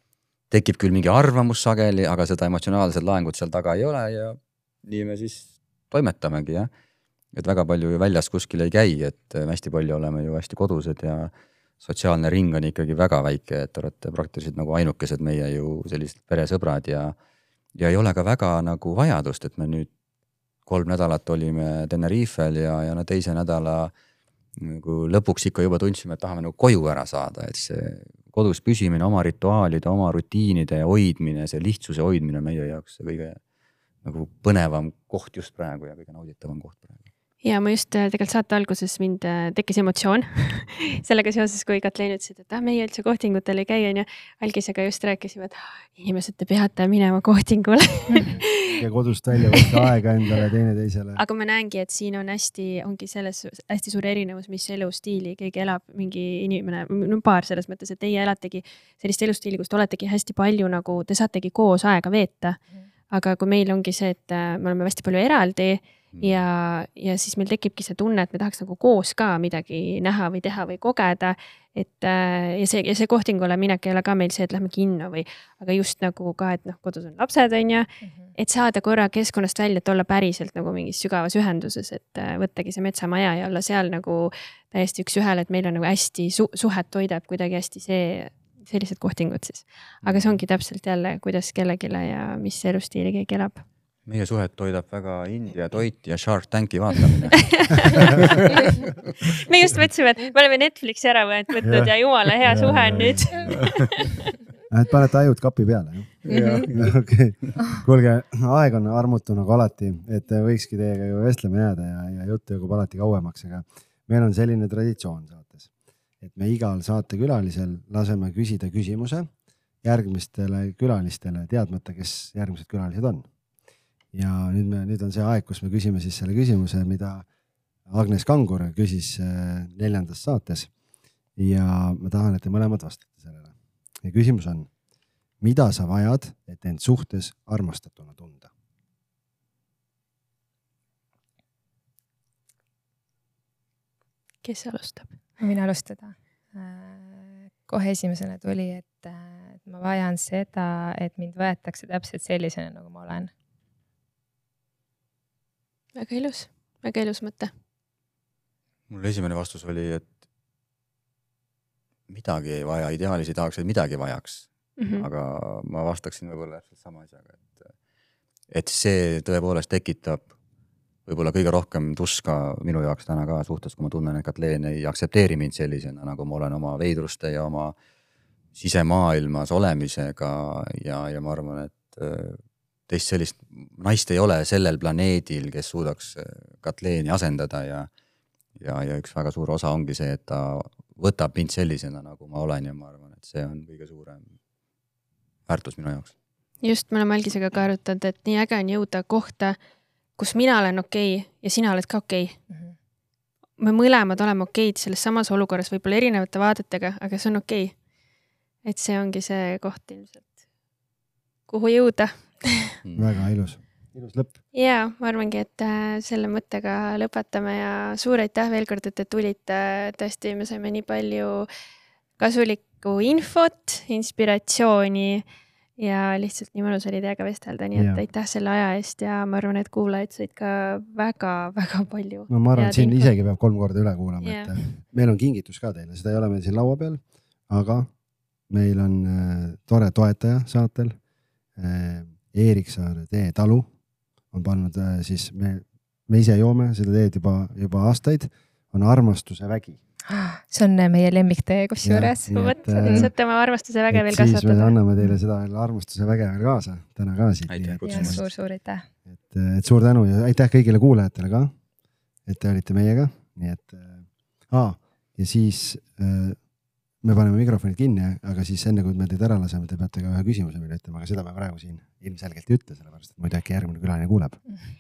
tekib küll mingi arvamus sageli, aga seda emotsionaalset laengut seal taga ei ole ja nii me siis toimetamegi jah. et väga palju ju väljas kuskil ei käi, et eh, hästi palju oleme ju hästi kodused ja sotsiaalne ring on ikkagi väga väike, et te olete praktiliselt nagu ainukesed meie ju sellised peresõbrad ja ja ei ole ka väga nagu vajadust, et me nüüd kolm nädalat olime Tenerifel ja, ja no teise nädala nagu lõpuks ikka juba tundsime, et tahame nagu koju ära saada, et see kodus püsimine, oma rituaalide, oma rutiinide hoidmine, see lihtsuse hoidmine meie jaoks see kõige nagu põnevam koht just praegu ja kõige nauditavam koht praegu ja ma just äh, tegelikult saate alguses mind äh, tekkis emotsioon sellega seoses, kui Katleen ütles, et ah, meie üldse kohtingutel ei käi, onju. Algisega just rääkisime, et ah, inimesed, te peate minema kohtingule ja kodust välja võtta aega endale teineteisele. aga ma näengi, et siin on hästi, ongi selles hästi suur erinevus, mis elustiili keegi elab, mingi inimene, no paar selles mõttes, et teie elategi sellist elustiili, kus te oletegi hästi palju nagu, te saategi koos aega veeta. Mhm. Aga kui meil ongi see, et äh, me oleme hästi palju eraldi Mm. ja, ja siis meil tekibki see tunne, et me tahaks nagu koos ka midagi näha või teha või kogeda. et äh, ja see, ja see kohtingule minek ei ole ka meil see, et lähme kinno või, aga just nagu ka, et noh, kodus on lapsed, on ju. Mhm. et saada korra keskkonnast välja, et olla päriselt nagu mingis sügavas ühenduses, et äh, võttagi see metsamaja ja olla seal nagu täiesti üks-ühele, et meil on nagu hästi su suhet toidab kuidagi hästi see sellised kohtingud siis. aga see ongi täpselt jälle, kuidas kellelegi ja mis elustiili keegi elab. Meie suhet toidab väga India toit ja Shark Tanki vaatamine. Me just mõtlesime, et me oleme Netflixi ära võtnud ja, jumala hea ja, suhe on nüüd. Et panete ajud kapi peale, jah? okei, kuulge, aeg on armutu nagu alati, et võikski teiega ju vestlema jääda ja, ja jutt jõuab alati kauemaks, aga meil on selline traditsioon saates, et me igal saatekülalisel laseme küsida küsimuse järgmistele külalistele, teadmata, kes järgmised külalised on ja nüüd me, nüüd on see aeg, kus me küsime siis selle küsimuse, mida Agnes Kangur küsis äh, neljandas saates. ja ma tahan, et te mõlemad vastate sellele. ja küsimus on, mida sa vajad, et end suhtes armastatuna tunda? Kes alustab? ma võin alustada. Äh, kohe esimesena tuli, et ma vajan seda, et mind võetakse täpselt sellisena, nagu ma olen väga ilus, väga ilus mõte. mul esimene vastus oli, et midagi ei vaja, ideaalis ei tahaks, et midagi vajaks mm. -hmm. aga ma vastaksin võib-olla täpselt sama asjaga, et, et see tõepoolest tekitab võib-olla kõige rohkem tuska minu jaoks täna ka suhtes, kui ma tunnen, et Katleen ei aktsepteeri mind sellisena, nagu ma olen oma veidruste ja oma sisemaailmas olemisega ja, ja ma arvan, et teist sellist naist ei ole sellel planeedil, kes suudaks äh, Katleeni asendada ja, ja, ja üks väga suur osa ongi see, et ta võtab mind sellisena, nagu ma olen ja ma arvan, et see on kõige suurem väärtus minu jaoks. just, me oleme Algisega ka arutanud, et nii äge on jõuda kohta, kus mina olen okei okay ja sina oled ka okei okay. mm. -hmm. me mõlemad oleme okeid selles samas olukorras, võib-olla erinevate vaadetega, aga see on okei okay.. et see ongi see koht ilmselt, kuhu jõuda Mm. väga ilus, ilus lõpp. ja ma arvangi, et äh, selle mõttega lõpetame ja suur aitäh veel kord, et te tulite. tõesti, me saime nii palju kasulikku infot, inspiratsiooni ja lihtsalt nii mõnus oli teiega vestelda, nii et ja. aitäh selle aja eest ja ma arvan, et kuulajad said ka väga-väga palju. no ma arvan, et siin isegi peab kolm korda üle kuulama, et äh, meil on kingitus ka teile, seda ei ole meil siin laua peal, aga meil on äh, tore toetaja saatel äh, Eeriksaare teetalu on pannud äh, siis me, me ise joome seda teed juba, juba aastaid, on armastuse vägi. See on äh, meie lemmiktee kusjuures. vot, äh, saate oma armastuse väge veel kasvatada. siis me anname teile seda veel armastuse väge veel kaasa täna ka siit. suur-suur aitäh. et, et suur tänu ja aitäh kõigile kuulajatele ka. et te olite meiega, nii et äh,. aa, ja siis äh, me paneme mikrofonid kinni, aga siis enne kui me teid ära laseme, te peate ka ühe küsimuse meile ütlema, aga seda me praegu siin ilmselgelt ei ütle, sellepärast et muidu äkki järgmine külaline kuuleb.